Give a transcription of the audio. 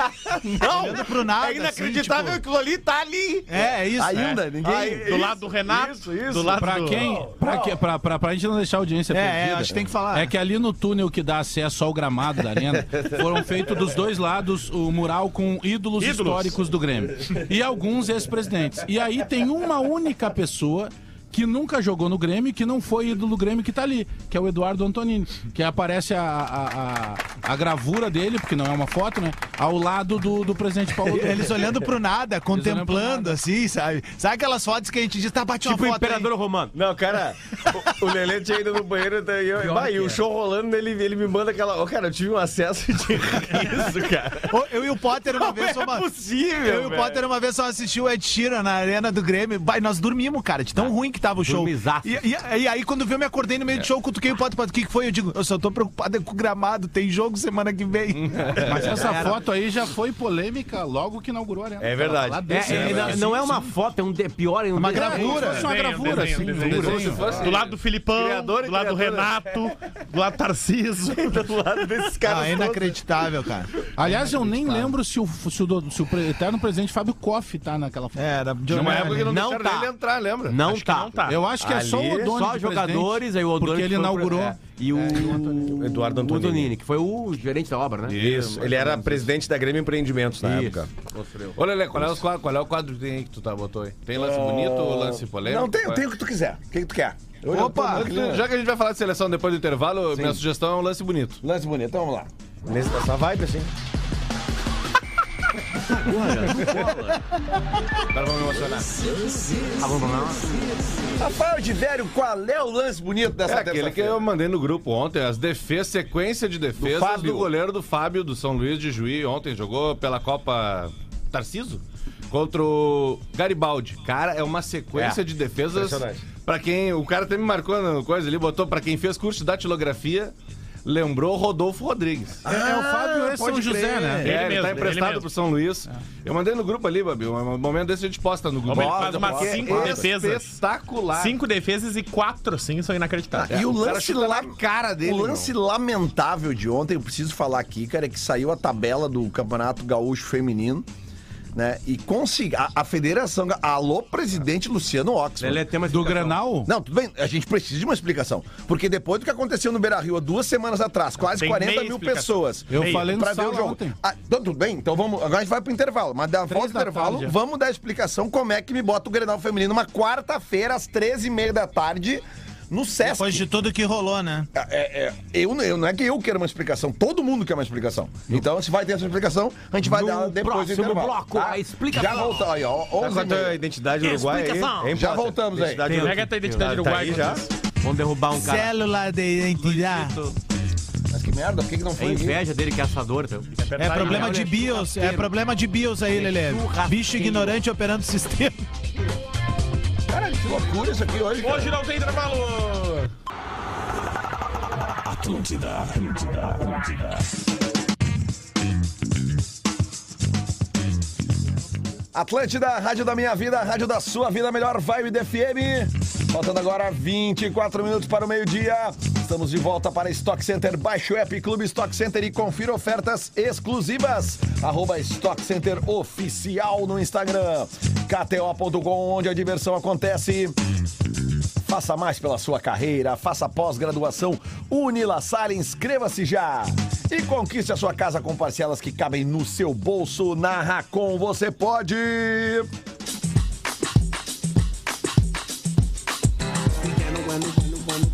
Não, Olhando pro nada. é inacreditável assim, que tipo, aquilo ali tá ali. É, é isso. Ainda, ninguém. Do lado do Renato, do lado Pra do... quem? Pra, que, pra, pra, pra gente não deixar a audiência É, perdida. é, acho que tem que falar. É que ali no túnel que dá acesso ao gramado da arena, foram feitos dos dois lados o mural com ídolos, Ídolos. históricos do Grêmio. E alguns ex-presidentes. E aí tem uma única pessoa que nunca jogou no Grêmio e que não foi ídolo do Grêmio que tá ali, que é o Eduardo Antonini, que aparece a, a, a, a gravura dele, porque não é uma foto, né? Ao lado do, do presidente Paulo Dutra. Eles olhando pro nada, olhando pro contemplando, nada. assim, sabe? Sabe aquelas fotos que a gente diz, tá, bate uma Tipo o foto aí. imperador romano. Não, cara, o, o Lelê tinha ido no banheiro daí eu, bah, e o show rolando, ele, ele me manda aquela. Ô, cara, eu tive um acesso de riso, cara. Ô, Eu e o Potter uma vez... Não uma- é possível. Eu e o velho. Potter uma vez só assistiu o Ed Sheeran na arena do Grêmio. Vai, nós dormimos, cara, de tão ruim que tava o show. Dormisaço. E, e- e aí, quando viu, eu me acordei no meio do show, cutuquei o Potter, Potter, o que que foi? Eu digo, eu só tô preocupado é com o gramado, tem jogo semana que vem. É Mas essa foto aí já foi polêmica logo que inaugurou a arena. É verdade. Lá É, dentro. é, não- não é uma foto, é um de, pior, é um Uma de- gravura. É, uma Desenho, gravura, desenho, sim, um desenho. desenho. Como se fosse- Do lado do Filipão, Criador e do lado do Renato, do lado do Tarciso. Do lado desses Ah, caras. é todos. inacreditável, cara. Aliás, eu nem lembro se o, se o, do- se o pre- eterno presidente Fábio Koff tá naquela foto. É, era de Uma época que não, Não deixaram tá. ele entrar, lembra? Não Acho que tá. não tá. Eu acho que é só Ali, o Odoni Só de jogadores, presidente, aí o Odoni Porque ele que foi o inaugurou. pro- é, e o, Eduardo o Antonini. Odonini, que foi o gerente da obra, né? Isso, ele era presidente da Grêmio Empreendimentos na Isso. época. Ô, Lelê, qual é, os quadros- qual é o quadro que tem aí que tu tá, botou aí? Tem lance bonito ou lance polêmico? Não, tem, Qual é? tem o que tu quiser. O que que tu quer? Hoje eu Opa! tô muito- Já que a gente vai falar de seleção depois do intervalo, minha sugestão é um lance bonito. Lance bonito, então vamos lá. Nesse, nessa vibe, assim. Agora vamos emocionar. Rafael de velho, qual é o lance bonito É dessa aquele que terça-feira? eu mandei no grupo ontem, as defesas, sequência de defesas do, Fábio. goleiro do Fábio do São Luís de Juí. Ontem jogou pela Copa Tarciso contra o Garibaldi. Cara, é uma sequência de defesas. Pra quem. O cara até me marcou na coisa ali, botou pra quem fez curso de datilografia, lembrou Rodolfo Rodrigues. É, é o Fábio é São pode José, crer. né? É, ele, mesmo, tá ele emprestado mesmo. pro São Luís. Eu mandei no grupo ali, Babi. Um momento desse a gente posta no grupo. Homem, ele faz Olha, umas porque cinco é defesas. Espetacular. Cinco defesas e quatro, assim, são inacreditáveis. E o É, cara lance chuta lá- na cara dele. O lance lamentável de ontem, eu preciso falar aqui, cara, é que saiu a tabela do Campeonato Gaúcho Feminino, né? E consegui... a, a federação. Alô, presidente Luciano Oxman. Ele tem uma Do explicação. Grenal? Não, tudo bem, a gente precisa de uma explicação. Porque depois do que aconteceu no Beira Rio há duas semanas atrás, quase Tem 40 meia mil explicação. pessoas. Eu Meio, falei no Pra ver o sala jogo. ontem. Ah, então, tudo bem, então vamos. Agora a gente vai pro intervalo. Mas da volta do da intervalo, tarde, é. vamos dar a explicação como é que me bota o Grenal Feminino uma quarta-feira, às 13h30 da tarde, no Sesc. Depois de tudo que rolou, né? É, é, eu, eu- não é que eu quero uma explicação, todo mundo quer uma explicação. Então, se vai ter essa explicação, a gente vai No dar depois do próximo intervalo. tá? bloco, a explicação. Já volta aí, ó. Tá 11 com a tua identidade uruguaia aí? Explicação. Hein, Já Potter? voltamos aí. Identidade uruguaia. Pega a tua identidade Tá aí uruguaia. já? né? Vamos derrubar um cara. Célula de identidade. Mas que merda, por que, que não É foi? em mim? inveja dele que é assador. Tá? É problema de BIOS, é problema de BIOS aí, Lele. Bicho ignorante operando o sistema. Cara, que loucura isso aqui hoje. cara. Hoje não tem intervalo! Atlântida, rádio da minha vida, rádio da sua vida, melhor vibe da FM. Faltando agora 24 minutos para o meio-dia. Estamos de volta para Stock Center. Baixe o app Clube Stock Center e confira ofertas exclusivas. Arroba Stock Center Oficial no Instagram. KTO.com, onde a diversão acontece. Faça mais pela sua carreira, faça pós-graduação, Unila Sala, inscreva-se já. E conquiste a sua casa com parcelas que cabem no seu bolso. Na Racon você pode.